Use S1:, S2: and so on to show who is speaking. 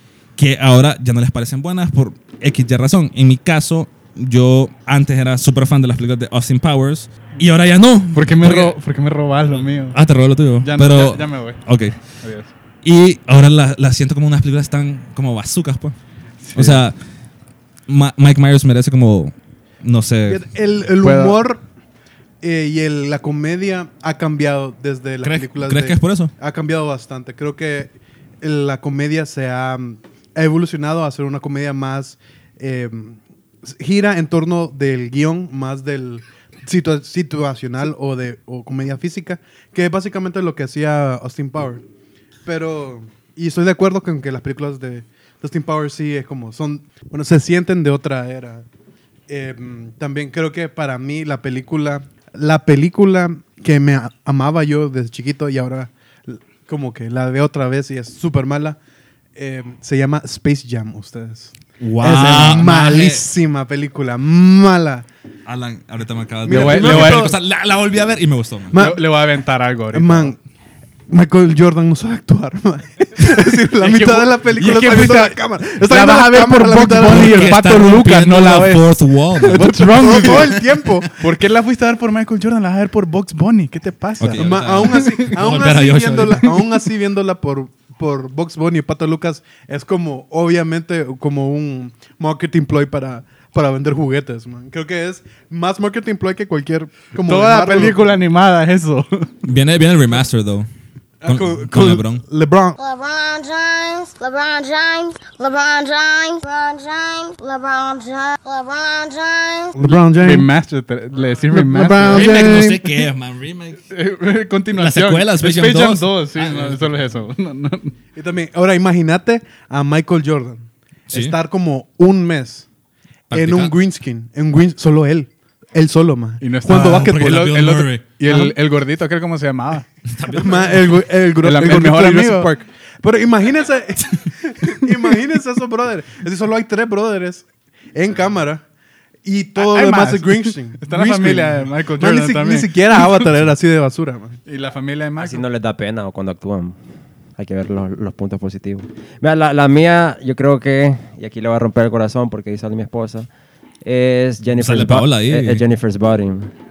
S1: que ahora ya no les parecen buenas por X y razón? En mi caso, yo antes era súper fan de las películas de Austin Powers y ahora ya no.
S2: ¿Por qué me, ro- por qué me robas lo mío?
S1: Ah, te robé lo tuyo.
S2: Ya no,
S1: pero...
S2: ya- ya me voy.
S1: Ok.
S2: Adiós.
S1: Y ahora la- las siento como unas películas tan como bazucas, pues. O sea, Ma- Mike Myers merece como, no sé...
S3: El, el
S2: Puedo-
S3: humor eh, y el- la comedia ha cambiado desde las
S1: ¿Crees-
S3: películas.
S1: crees
S3: de-
S1: que es por eso?
S3: Ha cambiado bastante. Creo que el- la comedia se ha, mm, ha evolucionado a ser una comedia más. eh, gira en torno del guión, más del situa- situacional o de o comedia física, que es básicamente lo que hacía Austin Power. Pero. Y estoy de acuerdo con que las películas de, de Austin Power sí es como. son Bueno, se sienten de otra era. Em, también creo que para mí la película, la película que me a- amaba yo desde chiquito y ahora l- como que la veo otra vez y es súper mala, em, se llama Space Jam, ustedes.
S1: Wow,
S3: Esa
S1: maje.
S3: es malísima película, mala.
S1: Alan, ahorita me acabas de...
S3: Mira,
S1: Le
S2: voy-
S1: no,
S2: le
S1: no,
S2: voy-
S1: pero, o sea, la, la volví a ver y me gustó. man.
S3: Ma-
S2: Le, le voy a aventar algo ahorita.
S3: Man, Michael Jordan no sabe actuar, man. Es decir, la
S2: Y es que
S3: mitad
S2: vo-
S3: de la
S2: y
S3: película
S2: es que
S3: está viendo
S2: puta,
S3: la cámara.
S2: la
S3: Está viendo
S2: vas a ver
S3: cámara
S2: por
S3: la
S2: Vox
S3: mitad de
S2: Bunny,
S3: la-
S2: el
S1: Porque
S2: pato
S1: está
S2: Lucas, no
S1: rompiendo
S2: la ves.
S1: fourth wall, man.
S2: What's wrong
S3: Todo,
S2: with you?
S3: todo el tiempo.
S2: ¿Por qué la fuiste a ver por Michael Jordan? La vas a ver por Box Bunny. ¿Qué te pasa?
S1: Ok.
S3: Ma-
S1: ahorita-
S3: aún, así, aún,
S1: Volver a
S3: así
S1: Joshua.
S3: viéndola, aún así viéndola por, por Box Bunny y Pato Lucas es como, obviamente, como un marketing ploy para, para vender juguetes, man. Creo que es más marketing ploy que cualquier... Como de
S2: Toda la
S3: Marvel.
S2: película animada es eso.
S1: Viene, viene el remaster, though. Ah, Con, con LeBron.
S3: LeBron.
S4: LeBron James, LeBron James, LeBron James, LeBron James, LeBron James, LeBron James.
S3: LeBron James.
S2: Remaster. te- Le decís
S3: LeBron.
S2: remaster.
S1: Remake, no
S3: James.
S1: sé qué es, man. Remake.
S2: Eh, Continuación.
S1: La secuela, Space Jam 2.
S2: 2, sí,
S1: Ah,
S2: no,
S1: no.
S2: solo es eso. No, no.
S3: Y también, ahora imagínate a Michael Jordan
S1: Sí.
S3: estar como un mes en
S1: Practicando.
S3: un green skin, en green, solo él, él solo, man.
S2: Y no está.
S3: Cuando
S1: Ah,
S3: va que
S1: porque
S2: el,
S1: la
S2: o-
S1: Bill
S2: el otro-
S1: Murray.
S2: y el, el gordito, aquel cómo se llamaba.
S3: Ma, el, gu- el, gro-
S2: El am-
S3: el
S2: el
S3: gordito
S2: mejor
S3: de Jurassic
S2: amigo.
S3: Park. Pero imagínense, imagínense esos brothers. Es decir, solo hay tres brothers en cámara y todo
S2: Hay
S3: lo demás
S2: más.
S3: es green screen.
S2: Está la
S3: Green
S2: familia de
S3: screen.
S2: Michael
S3: Ma, ni
S2: Jordan
S3: si-
S2: también.
S3: Ni siquiera Avatar era así de basura, man.
S2: Y la familia de
S5: Así
S2: Michael.
S5: no les da pena o cuando actúan. Hay que ver los, los puntos positivos. Mira, la, la mía, yo creo que, y aquí le va a romper el corazón porque ahí sale mi esposa, es Jennifer's,
S1: Sale
S5: Bo-
S1: Paola ahí.
S5: es- es Jennifer's Body.